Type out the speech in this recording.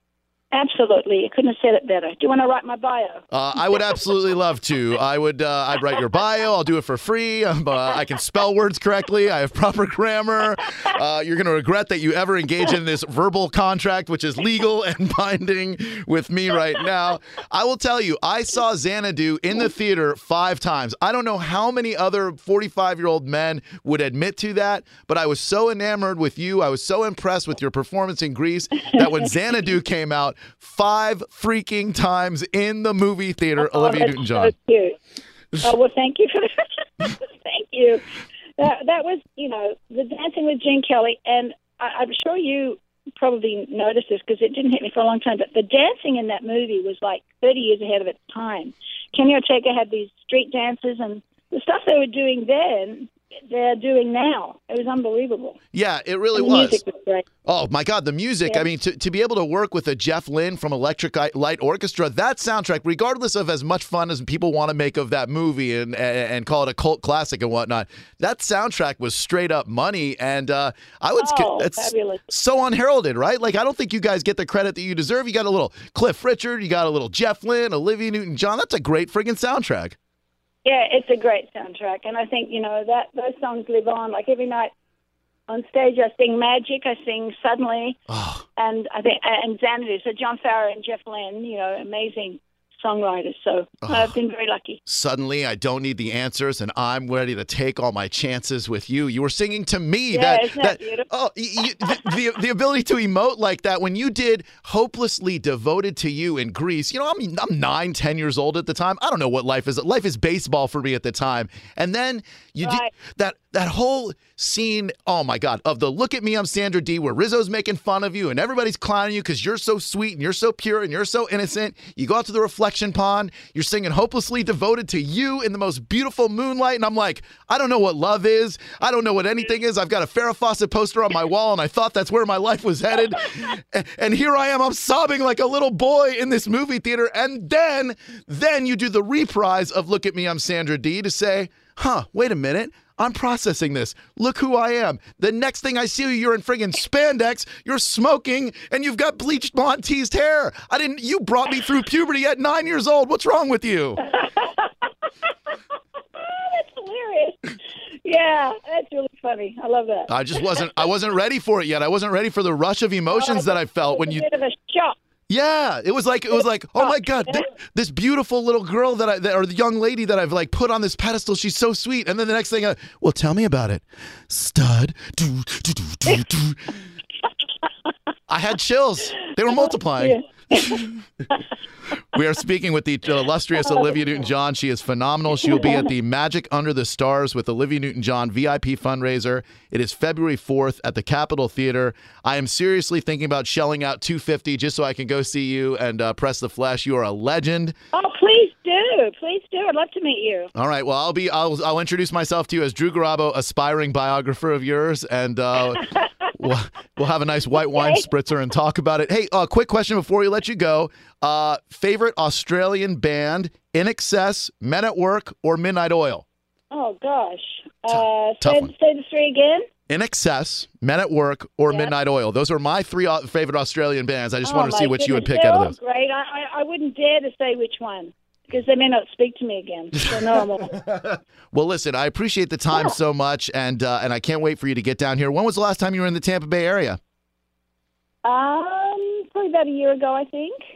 Absolutely, you couldn't have said it better. Do you want to write my bio? Uh, I would absolutely love to. I would. Uh, I'd write your bio. I'll do it for free. Um, uh, I can spell words correctly. I have proper grammar. Uh, you're going to regret that you ever engage in this verbal contract, which is legal and binding with me right now. I will tell you, I saw Xanadu in the theater five times. I don't know how many other 45 year old men would admit to that, but I was so enamored with you. I was so impressed with your performance in Greece that when Xanadu came out five freaking times in the movie theater. Oh, Olivia that's Newton John. So cute. Oh well, thank you for that. thank you. That, that was, you know, the dancing with Gene Kelly, and I, I'm sure you probably noticed this because it didn't hit me for a long time. But the dancing in that movie was like 30 years ahead of its time. Kenny Ortega had these street dances, and the stuff they were doing then, they're doing now. It was unbelievable. Yeah, it really And the was. music was great. Oh my God, the music! Yeah. I mean, to, to be able to work with a Jeff Lynne from Electric I- Light Orchestra, that soundtrack, regardless of as much fun as people want to make of that movie and and, and call it a cult classic and whatnot, that soundtrack was straight up money. And uh, I would, Oh, that's fabulous. so unheralded, right? Like I don't think you guys get the credit that you deserve. You got a little Cliff Richard, you got a little Jeff Lynne, Olivia Newton John. That's a great friggin' soundtrack. Yeah, it's a great soundtrack, and I think you know that those songs live on. Like every night on stage, I sing Magic, I sing Suddenly, Ah. and I think and Xanadu. So John Farrar and Jeff Lynne, you know, amazing songwriters. So Ah. I've been very lucky. Suddenly, I don't need the answers, and I'm ready to take all my chances with you. You were singing to me. Yeah, that, isn't that beautiful? Oh, y- y- the, the the ability to emote like that when you did "Hopelessly Devoted to You" in Greece. You know, I'm I'm nine, ten years old at the time. I don't know what life is. Life is baseball for me at the time. And then you Right. did that that whole scene. Oh my God! Of the "Look at Me, I'm Sandra D," where Rizzo's making fun of you and everybody's clowning you because you're so sweet and you're so pure and you're so innocent. You go out to the reflection pond. You're singing "Hopelessly Devoted to You" in the most beautiful moonlight, and I'm like, I don't know what love is. I don't know what anything is. I've got a Farrah Fawcett poster on my wall, and I thought that's where my life was headed. A- and here I am, I'm sobbing like a little boy in this movie theater. And then, then you do the reprise of "Look at Me, I'm Sandra D" to say, "Huh, wait a minute." I'm processing this. Look who I am. The next thing I see you, you're in friggin' spandex, you're smoking, and you've got bleached Monteased hair. I didn't, you brought me through puberty at nine years old. What's wrong with you? Oh, That's hilarious. yeah, that's really funny. I love that. I just wasn't, I wasn't ready for it yet. I wasn't ready for the rush of emotions that I felt when It's you, a bit of a shock. Yeah, it was like it was like, oh my god, th- this beautiful little girl that I that, or the young lady that I've like put on this pedestal, she's so sweet. And then the next thing, I, well, tell me about it, stud. Do, do, do, do, do. I had chills. They were multiplying. we are speaking with the illustrious Olivia Newton John. She is phenomenal. She will be at the Magic Under the Stars with Olivia Newton John VIP fundraiser. It is February 4th at the Capitol Theater. I am seriously thinking about shelling out 250 just so I can go see you and uh, press the flesh. You are a legend. Oh, please do, please do. I'd love to meet you. All right. Well, I'll be. I'll, I'll introduce myself to you as Drew Garabo, aspiring biographer of yours, and uh, we'll, we'll have a nice white wine spritzer and talk about it. Hey, uh, quick question before we let you go. Uh, favorite Australian band: In Excess, Men at Work, or Midnight Oil? Oh gosh, uh, Tough say, one. say the three again. In Excess, Men at Work, or Midnight Oil. Those are my three au- favorite Australian bands. I just Oh, wanted to my see what you would goodness, pick they're out all of those. Great. I, I, I wouldn't dare to say which one. because they may not speak to me again. So no, I'm all- Well, listen, I appreciate the time so much, and uh, and I can't wait for you to get down here. When was the last time you were in the Tampa Bay area? um, probably about a year ago, I think.